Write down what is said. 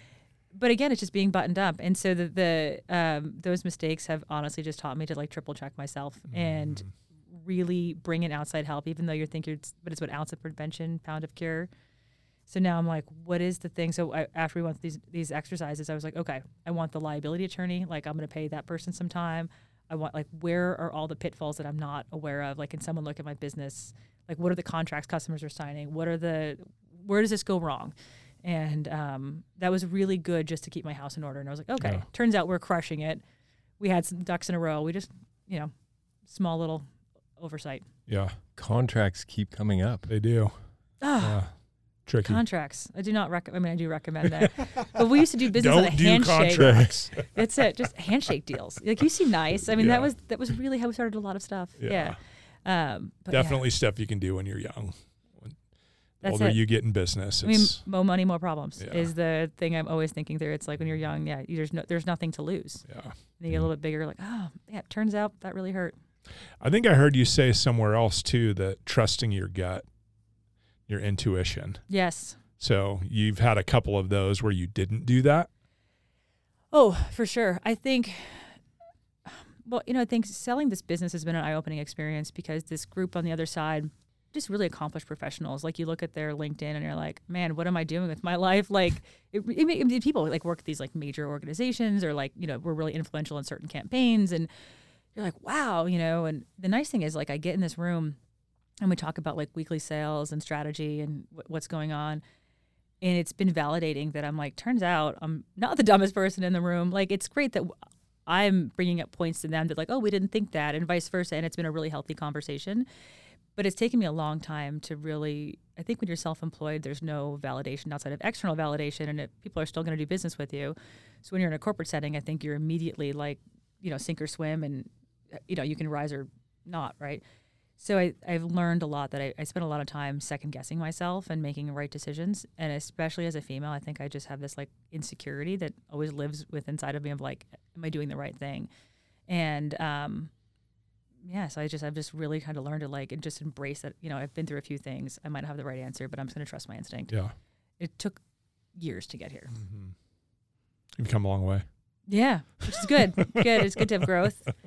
But again, it's just being buttoned up. And so the, the um, those mistakes have honestly just taught me to like triple check myself and really bring in outside help, even though you think you're, but it's what ounce of prevention, pound of cure. So now I'm like, what is the thing? So I, after we went through these these exercises, I was like, okay, I want the liability attorney. Like I'm going to pay that person some time. I want like where are all the pitfalls that I'm not aware of? Like, can someone look at my business? Like, what are the contracts customers are signing? What are the where does this go wrong? And um, that was really good just to keep my house in order. And I was like, okay, Yeah. turns out we're crushing it. We had some ducks in a row. We just, you know, small little oversight. Yeah, Contracts keep coming up. they do. Ah, Yeah. Tricky. contracts. I do not recommend. I mean, I do recommend that. but we used to do business on a Don't handshake. contracts. That's it. Just handshake deals. Like you seem nice. I mean, Yeah. that was that was really how we started a lot of stuff. Yeah. Um, but yeah, Definitely stuff you can do when you're young. When That's older it. you get in business, I mean, it's more money, more problems Yeah. is the thing I'm always thinking through. It's like when you're young, yeah, you- there's no, there's nothing to lose. yeah. And you get a little bit bigger, like, oh, yeah, it turns out that really hurt. I think I heard you say somewhere else too that trusting your gut, your intuition. Yes. So you've had a couple of those where you didn't do that. Oh, for sure. I think, well, you know, I think selling this business has been an eye opening experience because this group on the other side, just really accomplished professionals. Like you look at their LinkedIn and you're like, man, what am I doing with my life? Like, it, it, it- people like work at these like major organizations or like, you know, we're really influential in certain campaigns. And you're like, wow, you know, and the nice thing is like I get in this room and we talk about like weekly sales and strategy and wh- what's going on and it's been validating that I'm like, turns out I'm not the dumbest person in the room. Like, it's great that w- I'm bringing up points to them that, like, oh, we didn't think that, and vice versa. And it's been a really healthy conversation. But it's taken me a long time to really, I think when you're self employed, there's no validation outside of external validation, and it, people are still going to do business with you. So when you're in a corporate setting, I think you're immediately like, you know, sink or swim, and, uh, you know, you can rise or not, right? So I, I've learned a lot that I, I spent a lot of time second guessing myself and making the right decisions. And especially as a female, I think I just have this like insecurity that always lives with inside of me of like, am I doing the right thing? And um, yeah, so I just I've just really kind of learned to like and just embrace that. You know, I've been through a few things. I might not have the right answer, but I'm just going to trust my instinct. Yeah. It took years to get here. Mm-hmm. You've come a long way. Yeah, which is good. good. It's good to have growth.